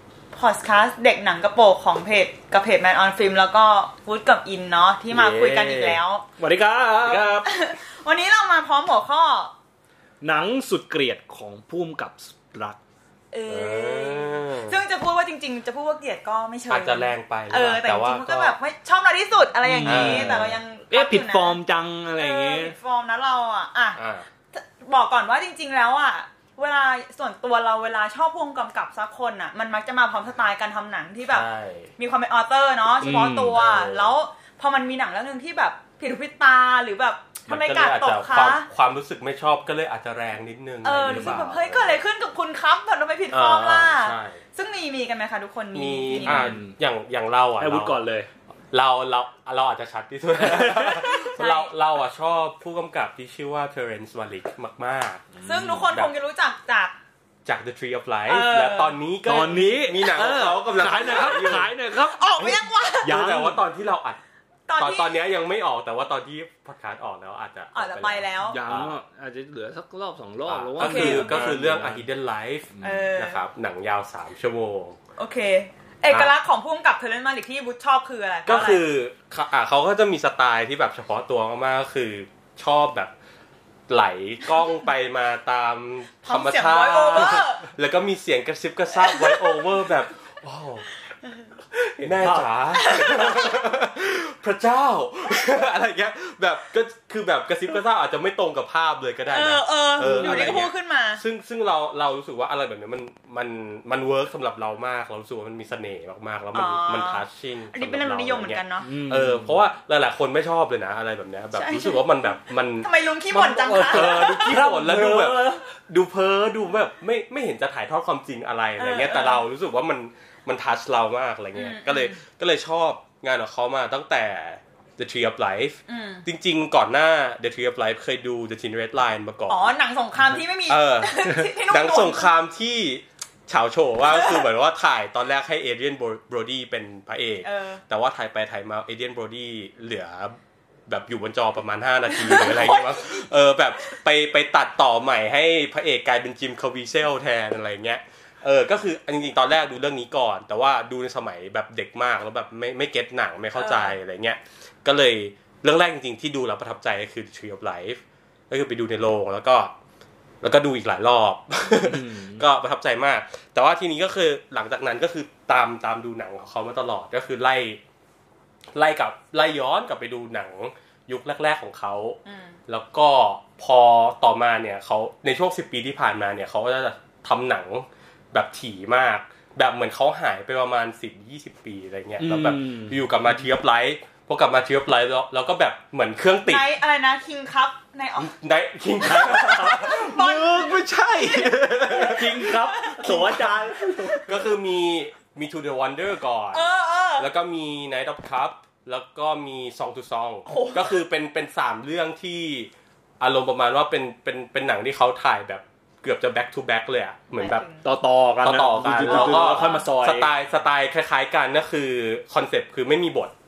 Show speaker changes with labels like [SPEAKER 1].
[SPEAKER 1] พอดแคสต์เด็กหนังกระโปรงของเพจกับเพจแมนออนฟิล์มแล้วก็วูดกับอินเนาะที่มาคุยกันอีกแล้ว
[SPEAKER 2] สวัสดีครับ
[SPEAKER 1] วันนี้เรามาพร้อมหัวข้อ
[SPEAKER 2] หนังสุดเกลียดของพุ่มกับสุดรัก
[SPEAKER 1] เอ
[SPEAKER 3] เอ
[SPEAKER 1] อ
[SPEAKER 3] อ
[SPEAKER 1] ซึ่งจะพูดว่าจริงๆ จะพูดว่าเกลียดก็ไม่เชิง
[SPEAKER 3] อาจจะแรงไปหรื
[SPEAKER 1] เออ
[SPEAKER 3] ปล่า
[SPEAKER 1] แต่จริงๆมันก็แบบไม่ชอบเราที่สุดอะไรอย่างนี้ แต่เรายัง
[SPEAKER 2] เอ๊ะผิด
[SPEAKER 1] ยู่นะ
[SPEAKER 2] ฟอร์มจังอะไรอย่าง
[SPEAKER 1] เออ
[SPEAKER 2] เงี้
[SPEAKER 1] ย ผิดฟอร์มนะเราอ่ะอ่ะ
[SPEAKER 3] อ่า
[SPEAKER 1] บอกก่อนว่าจริง ๆ แล้วอ่ะ เวลาส่วนตัวเราเวลาชอบพวงกำกับสักคนอ่ะ มันมักจะมาพร้อมสไตล์การทำหนังที่แบบ มีความเป็นออเตอร์เนาะเฉพาะตัว
[SPEAKER 3] อืมเออ
[SPEAKER 1] แล้วพอมันมีหนังเรื่องหนึงที่แบบผิดหูผิดตาหรือแบบทำไม
[SPEAKER 3] น
[SPEAKER 1] กาด
[SPEAKER 3] เลยอจ
[SPEAKER 1] ตก
[SPEAKER 3] จะวา
[SPEAKER 1] คะ
[SPEAKER 3] มความรู้สึกไม่ชอบก็เลยอาจจะแรงนิดนึง
[SPEAKER 1] เออ
[SPEAKER 3] ห
[SPEAKER 1] รู้
[SPEAKER 3] อ
[SPEAKER 1] สึก
[SPEAKER 3] ป
[SPEAKER 1] แบ
[SPEAKER 3] ล่า
[SPEAKER 1] บเฮ้ยเกิดอะไรขึ้นกับคุณครับทำไมผิดฟอร์มล่ะ
[SPEAKER 3] ใช่
[SPEAKER 1] ซึ่งมีมีกันไหมคะทุกคนมี
[SPEAKER 3] มี
[SPEAKER 1] มี
[SPEAKER 3] อ่า
[SPEAKER 1] ไหม
[SPEAKER 3] อย่างอย่างเราอ่ะ
[SPEAKER 2] ให้วุฒิก่อนเลย
[SPEAKER 3] เราเราเราเราอาจจะชัดที่ สุด เราเราอ่ะชอบผู้กำกับที่ชื่อว่าเทเรนซ์มาลิกมาก
[SPEAKER 1] ซึ่งทุกคน
[SPEAKER 3] แบบ
[SPEAKER 1] คงจะรู้จักจาก
[SPEAKER 3] ๆ จาก The Tree of
[SPEAKER 1] เอ
[SPEAKER 3] Life
[SPEAKER 1] อ
[SPEAKER 3] และตอนนี้ก็
[SPEAKER 2] ตอนนี้
[SPEAKER 3] มีหนังของเขากำลัง
[SPEAKER 2] ขายหน่อยครับ ขายหน่อยครับ
[SPEAKER 1] ออกไม่ยังวะ
[SPEAKER 2] ยัง
[SPEAKER 3] แต่ว่าตอนที่เราอัด
[SPEAKER 1] ตอน
[SPEAKER 3] ตอน
[SPEAKER 1] ที่
[SPEAKER 3] ตอนเนี้ยยังไม่ออกแต่ว่าตอนที่พอดแคสต์ออกแล้วอาจจะ
[SPEAKER 1] อ๋อจะไปแล้ว
[SPEAKER 2] ยังอาจจะเหลือสักรอบสองรอบ
[SPEAKER 3] อ่ะ
[SPEAKER 2] แล้วว่า
[SPEAKER 3] ก็คือ
[SPEAKER 1] โอเค
[SPEAKER 3] ก็คือเรื่อง A Hidden Life
[SPEAKER 1] เออ
[SPEAKER 3] นะครับ หนังยาว 3 ชั่วโมง
[SPEAKER 1] โอเค เอกลักษณ์ของพุ่มกับเทเลนมาลิกที่บุชชอบคืออะไร
[SPEAKER 3] ก็คื
[SPEAKER 1] เพราะะไร
[SPEAKER 3] อเขาอ่ะเขาก็จะมีสไตล์ที่แบบเฉพาะตัวมากๆก็คือชอบแบบไหลกล้องไปมาตามธรรม
[SPEAKER 1] ทำ
[SPEAKER 3] ชา
[SPEAKER 1] เสียง
[SPEAKER 3] ติ
[SPEAKER 1] voice over
[SPEAKER 3] แล้วก็มีเสียงกระซิบกระซาบไวโอเวอร์แบบว้าวแม่จ๋าพระเจ้า อะไรเงี้ยแบบก็คือแบบกระซิบกระซาบอาจจะไม่ตรงกับภาพเลยก็ได้
[SPEAKER 1] เอ
[SPEAKER 3] นะ
[SPEAKER 1] อเออ
[SPEAKER 3] เออ
[SPEAKER 1] อ
[SPEAKER 3] อ
[SPEAKER 1] ดี
[SPEAKER 3] ยู่อะไรเงี้
[SPEAKER 1] ก็
[SPEAKER 3] ย
[SPEAKER 1] พูดขึ้นมา
[SPEAKER 3] ซึ่งซึ่งเราเรารู้สึกว่าอะไรแบบเนี้ยมันมันมันเวิร์กสำหรับเรามากเรารู้สึกว่ามันมีเสน่ห์มากๆ แล้วมัน
[SPEAKER 1] อ๋อ
[SPEAKER 3] มันทัชชิ่ง
[SPEAKER 1] อันนี้เป็นเรื่องนิยมเหมือนกันเนาะ
[SPEAKER 2] ม
[SPEAKER 3] เออเพราะว่าหลายๆคนไม่ชอบเลยนะ อะไรแบบเนี้ยแบบรู้สึกว่ามันแบบมัน
[SPEAKER 1] ทำไมลุงขี้บ่นจังคะ
[SPEAKER 3] เออดูขี้บ่นแล้วดูแบบ ดูเพ้อดูแบบไม่ไม่เห็นจะถ่ายทอดความจริงอะไรอะไรเงี้ย
[SPEAKER 1] เออ
[SPEAKER 3] แต่เรารู้สึกว่ามันมันทัชเรามากอะไรเงี้ย
[SPEAKER 1] อืม
[SPEAKER 3] ก็เลยก็เลยชอบงานของเขามาตั้งแต่ The Tree of Life
[SPEAKER 1] อืม
[SPEAKER 3] จริง ๆ ก่อนหน้า The Tree of Life เคยดู The Thin Red Line มาก่อน
[SPEAKER 1] อ๋อหนังสงครามที่ไม่มี
[SPEAKER 3] เออ
[SPEAKER 1] ที่ที่นุ่
[SPEAKER 3] หนัง
[SPEAKER 1] ๆ
[SPEAKER 3] สงครามที่ฉาวโฉว่า ก็คือเหมือนว่าถ่ายตอนแรกให้เอเดียนโบรดี้เป็นพระเอก
[SPEAKER 1] เออ
[SPEAKER 3] แต่ว่าถ่ายไปถ่ายมาเอเดียนโบรดี้เหลือแบบอยู่บนจอประมาณ 5 นาที หรืออะไรอย่างเงี้ยมั้งเออแบบไปไปตัดต่อใหม่ให้พระเอกกลายเป็นจิมคาวีเซลแทนอะไรเงี้ยเออก็คือจริงๆตอนแรกดูเรื่องนี้ก่อน แต่ว่าดูในสมัยแบบเด็กมากแล้วแบบไม่ไม่เก็ตหนังไม่เข้าใจอะไรเงี้ยก็เลยเรื่องแรกจริงๆที่ดูแล้วประทับใจก็คือ Tree of Life ก็คือไปดูในโรงแล้วก็ แล้วก็ดูอีกหลายรอบ ก็ประทับใจมาก แต่ว่าทีนี้ก็คือหลังจากนั้นก็คือตามตามดูหนังของเขามาตลอดก็คือไล่ ไล่กลับไล่ย้อนกลับไปดูหนังยุคแรก ๆของเขา
[SPEAKER 1] อืม
[SPEAKER 3] แล้วก็พอต่อมาเนี่ยเขาในช่วงสิปีที่ผ่านมาเนี่ยเขาก็จะทำหนังแบบถี่มาก แบบเหมือนเขาหายไปประมาณสิบยี่สิบปีอะไรเงี้ยแล้วแบบ
[SPEAKER 2] อืม
[SPEAKER 3] อยู่กลับมาเทียบไลท์พอกลับมาเทียบไลท์แล้วแล้วก็แบบเหมือนเครื่องติด
[SPEAKER 1] ในอะไรนะคิงคัพในอ๋อ
[SPEAKER 3] ในคิง คัพ
[SPEAKER 1] บอล
[SPEAKER 2] เออไม่ใช่ จริงครับโถอาจารย์
[SPEAKER 3] ก็คือมีมี To the Wonder ก่อน
[SPEAKER 1] เออเออ
[SPEAKER 3] แล้วก็มี Night of Cup แล้วก็มี Song to Song
[SPEAKER 1] โอ้โห
[SPEAKER 3] ก็คือเป็นเป็นสามเรื่องที่อารมณ์ประมาณว่าเป็นเป็นเป็นหนังที่เขาถ่ายแบบเกือบจะ back to back เลยอะเหมือนแบบ
[SPEAKER 2] ต่อต่อๆกันนะ
[SPEAKER 3] ต่อๆกัน
[SPEAKER 2] ดูๆ
[SPEAKER 3] แล้วก็
[SPEAKER 2] ค่อยมาซอย
[SPEAKER 3] สไตล์สไตล์คล้ายๆกันก็คือคอนเซปต์คือไม่มีบท